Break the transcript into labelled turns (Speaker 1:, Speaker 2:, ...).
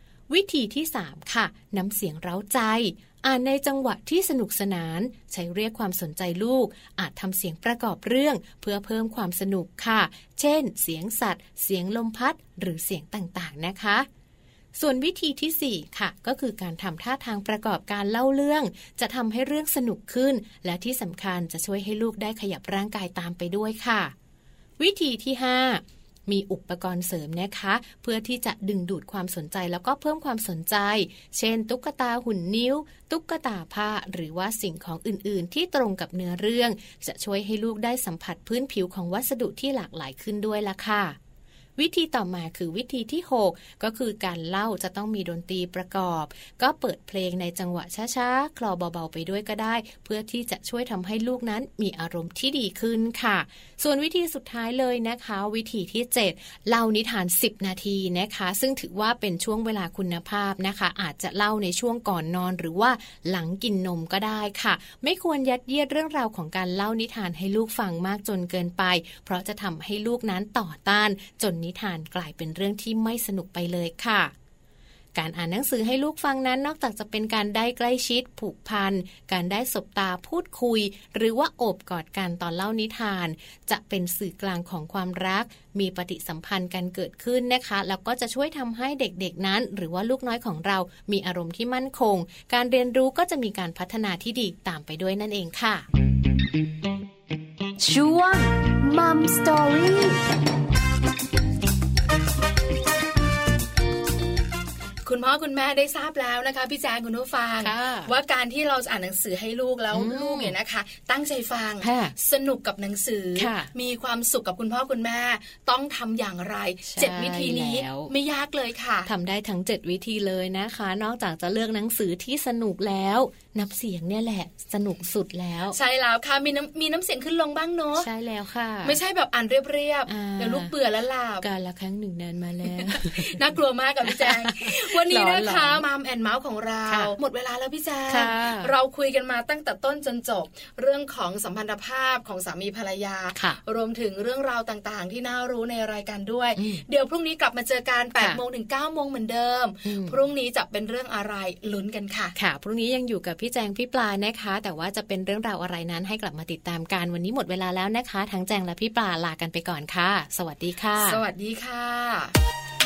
Speaker 1: วิธีที่ 3 ค่ะน้ำเสียงเร้าใจ อ่านในจังหวะที่สนุกสนาน ใช้เรียกความสนใจลูก อาจทำเสียงประกอบเรื่อง เพื่อเพิ่มความสนุกค่ะ เช่น เสียงสัตว์ เสียงลมพัด หรือเสียงต่างๆนะคะ ส่วนวิธีทีสี่ 4 ค่ะ ก็คือการทำท่าทางประกอบการเล่าเรื่อง จะทำให้เรื่องสนุกขึ้น และที่สำคัญจะช่วยให้ลูกได้ขยับร่างกายตามไปด้วยค่ะ วิธีที่ 5 มีอุปกรณ์เสริมนะคะ เพื่อที่จะดึงดูดความสนใจแล้วก็เพิ่มความสนใจ เช่น ตุ๊กตาหุ่นนิ้ว ตุ๊กตาผ้า หรือว่าสิ่งของอื่นๆ ที่ตรงกับเนื้อเรื่อง จะช่วยให้ลูกได้สัมผัสพื้นผิวของวัสดุที่หลากหลายขึ้นด้วยล่ะค่ะ วิธีต่อมาคือวิธีที่ 6 ก็คือการเล่าจะต้องมีดนตรีประกอบ ก็เปิดเพลงในจังหวะช้าๆ คลอเบาๆไปด้วยก็ได้ เพื่อที่จะช่วยทำให้ลูกนั้นมีอารมณ์ที่ดีขึ้นค่ะ ส่วนวิธีสุดท้ายเลยนะคะ วิธีที่ 7 เล่านิทาน 10 นาทีนะคะ ซึ่งถือว่าเป็นช่วงเวลาคุณภาพนะคะ อาจจะเล่าในช่วงก่อนนอน หรือว่าหลังกินนมก็ได้ค่ะ ไม่ควรยัดเยียดเรื่องราวของการเล่านิทานให้ลูกฟังมากจนเกินไป เพราะจะทำให้ลูกนั้นต่อต้าน จนนิทานกลายเป็นเรื่องที่ไม่สนุกไปเลยค่ะ การอ่านหนังสือให้ลูกฟังนั้นนอกจากจะเป็นการได้ใกล้ชิด ผูกพัน การได้สบตาพูดคุย หรือว่าโอบกอดกันตอนเล่านิทาน จะเป็นสื่อกลางของความรัก มีปฏิสัมพันธ์กันเกิดขึ้นนะคะ แล้วก็จะช่วยทำให้เด็กๆนั้น หรือว่าลูกน้อยของเรา มีอารมณ์ที่มั่นคง การเรียนรู้ก็จะมีการพัฒนาที่ดีตามไปด้วยนั่นเองค่ะ
Speaker 2: ช่วง Mom Story
Speaker 3: คุณพ่อคุณแม่ได้ทราบแล้วนะคะพี่แจงคุณผู้ฟัง
Speaker 1: ค่ะ
Speaker 3: ว่าการที่เราจะอ่านหนังสือให้ลูกแล้ว
Speaker 1: อืม
Speaker 3: ลูกเนี่ยนะคะ ตั้งใจฟัง
Speaker 1: ค่ะ
Speaker 3: สนุกกับหนังสือ
Speaker 1: ค่ะ
Speaker 3: มีความสุขกับคุณพ่อคุณแม่ ต้องทำอย่างไร
Speaker 1: ใช่
Speaker 3: เจ็ดวิธีนี้
Speaker 1: แล้ว
Speaker 3: ไม่ยากเลยค่ะ
Speaker 1: ทำได้ทั้ง 7 วิธีเลยนะคะ นอกจากจะเลือกหนังสือที่สนุกแล้ว นับเสียงเนี่ยแหละ สนุกสุดแล้ว
Speaker 3: ใช่แล้วค่ะมีน้ำมีน้ำเสียงขึ้นลงบ้างเนอะ
Speaker 1: ใช่แล้วค่ะ
Speaker 3: ไม่ใช่แบบอ่านเรียบ
Speaker 1: อ่า
Speaker 3: ๆเดี๋ยวลูกเบื่อแล้วหลับ
Speaker 1: การละครั้งหนึ่งนานมาแล้ว
Speaker 3: น่ากลัวมากกับพี่แจง วันนี้
Speaker 1: หลอนๆ
Speaker 3: นะคะมัมแอนเมาส์ของเรา
Speaker 1: ค่ะ
Speaker 3: หมดเวลาแล้วพี่แจง
Speaker 1: ค่ะ
Speaker 3: เราคุยกันมาตั้งแต่ต้นจนจบ เรื่องของสัมพันธภาพของสามีภรรยา
Speaker 1: ค่ะ
Speaker 3: รวมถึงเรื่องราวต่างๆ ที่น่ารู้ในรายการด้วย
Speaker 1: อืม
Speaker 3: เดี๋ยวพรุ่งนี้กลับมาเจอกัน8ปด
Speaker 1: ค่ะ
Speaker 3: โมงถึง9ก้าโมงเหมือนเดิม
Speaker 1: อืม
Speaker 3: พรุ่งนี้จะเป็นเรื่องอะไรลุ้นกันค่ะ
Speaker 1: ค่ะ พรุ่งนี้ยังอยู่กับพี่แจงพี่ปลานะคะ แต่ว่าจะเป็นเรื่องราวอะไรนั้นให้กลับมาติดตามกัน วันนี้หมดเวลาแล้วนะคะ ทั้งแจงและพี่ปลาลากันไปก่อนค่ะ สวัสดีค่ะ
Speaker 3: สวัสดีค่ะ